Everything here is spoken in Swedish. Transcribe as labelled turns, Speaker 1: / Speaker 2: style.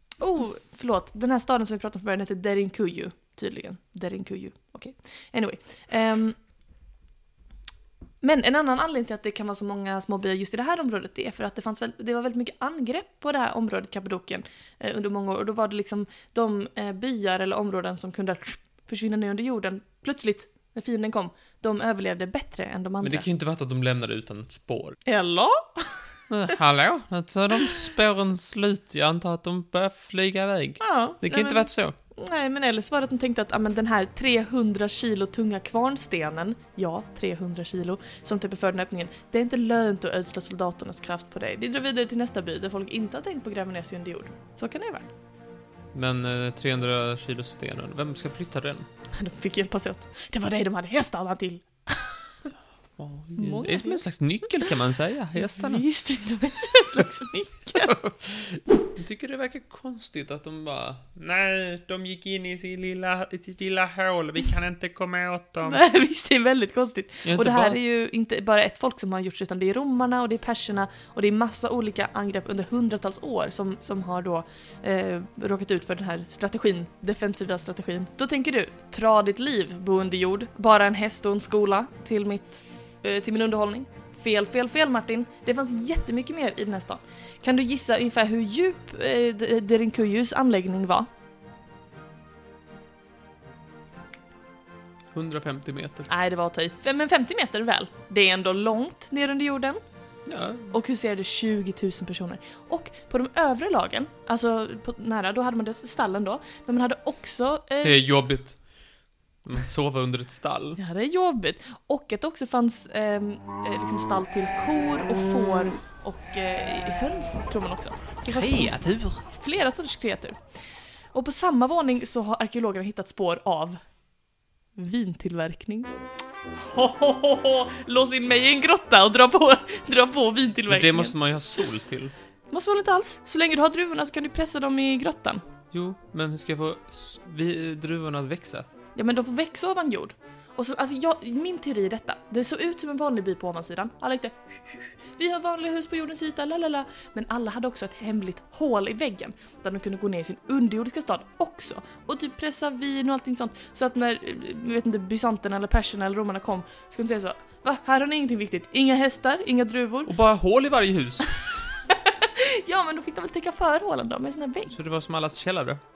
Speaker 1: oh, förlåt. Den här staden som vi pratade om från början heter Derinkuyu, tydligen. Derinkuyu, okej. Anyway. ehm, men en annan anledning till att det kan vara så många små byar just i det här området det är för att det, fanns väl, det var väldigt mycket angrepp på det här området, Kappadokien, eh, under många år. Och då var det liksom de eh, byar eller områden som kunde försvinna ner under jorden plötsligt, när fienden kom, de överlevde bättre än de andra.
Speaker 2: Men det kan ju inte vara att de lämnade utan ett spår.
Speaker 1: Eller?
Speaker 2: Eh, Hallå, alltså är de spåren slut. Jag antar att de börjar flyga iväg.
Speaker 1: Ja,
Speaker 2: Det kan
Speaker 1: nej,
Speaker 2: ju inte
Speaker 1: men-
Speaker 2: varit så.
Speaker 1: Nej, men eller så var det att de tänkte att ja, men den här 300 kilo tunga kvarnstenen, ja, 300 kilo, som täpper för den här öppningen, det är inte lönt att ödsla soldaternas kraft på dig. Vi drar vidare till nästa by där folk inte har tänkt på att gräva ner sig under jord. Så kan det ju vara.
Speaker 2: Men eh, 300 kilo stenen, vem ska flytta den?
Speaker 1: De fick hjälpas åt. Det var det de hade hästarna till!
Speaker 2: Ja,
Speaker 1: Många
Speaker 2: Det är som en slags nyckel kan man säga, hästarna.
Speaker 1: Visst, de är ett slags nyckel.
Speaker 2: Jag tycker det verkar konstigt att de bara, nej, de gick in i sitt lilla, i sitt lilla hål, vi kan inte komma åt dem.
Speaker 1: Nej, visst, det är väldigt konstigt.
Speaker 2: Är inte
Speaker 1: Och det här
Speaker 2: bara-
Speaker 1: är ju inte bara ett folk som har gjort utan det är romarna och det är perserna och det är massa olika angrepp under hundratals år som, som har då eh, råkat ut för den här strategin, defensiva strategin. Då tänker du, tra ditt liv, bo under jord, bara en häst och en skola till, mitt, eh, till min underhållning. Fel, fel, fel Martin. Det fanns jättemycket mer i den här stan. Kan du gissa ungefär hur djup eh, D- Derinkuyus anläggning var?
Speaker 2: 150 meter.
Speaker 1: Nej, det var att ta i. Fem- Men 50 meter väl? Det är ändå långt ner under jorden.
Speaker 2: Ja,
Speaker 1: och huserade 20 000 personer. Och på de övre lagen, alltså på, nära, då hade man dels stallen då, men man hade också...
Speaker 2: det är
Speaker 1: Eh,
Speaker 2: jobbigt. Man sover under ett stall.
Speaker 1: det här är jobbigt. Och att det också fanns ehm, eh, liksom stall till kor och får och eh, höns, tror man också. Så det fanns
Speaker 2: Kreatur.
Speaker 1: flera sorters kreatur. Och på samma våning så har arkeologerna hittat spår av vintillverkning. Hohohoho! Lås in mig i en grotta och dra på, dra på
Speaker 2: Men det
Speaker 1: vintillverkningen.
Speaker 2: måste man ju ha sol till.
Speaker 1: Måste man inte alls. Så länge du har druvorna så kan du pressa dem i grottan.
Speaker 2: Jo, men hur ska jag få s- vi, druvorna att växa?
Speaker 1: Ja men de får växa ovan jord. Och så, alltså jag, min teori är detta. Det såg ut som en vanlig by på ovansidan. Alla gick där. Vi har vanliga hus på jordens yta, lalala. Men alla hade också ett hemligt hål i väggen. Där de kunde gå ner i sin underjordiska stad också. Och typ pressa vin och allting sånt. Så att när, eh, jag vet inte, bysanterna eller perserna eller romarna kom. Så kunde de säga så. Va? Här har ni ingenting viktigt. Inga hästar, inga druvor.
Speaker 2: Och bara hål i varje hus.
Speaker 1: Ja men då fick de väl täcka för hålen då med sina vägg.
Speaker 2: Så det var som allas källare.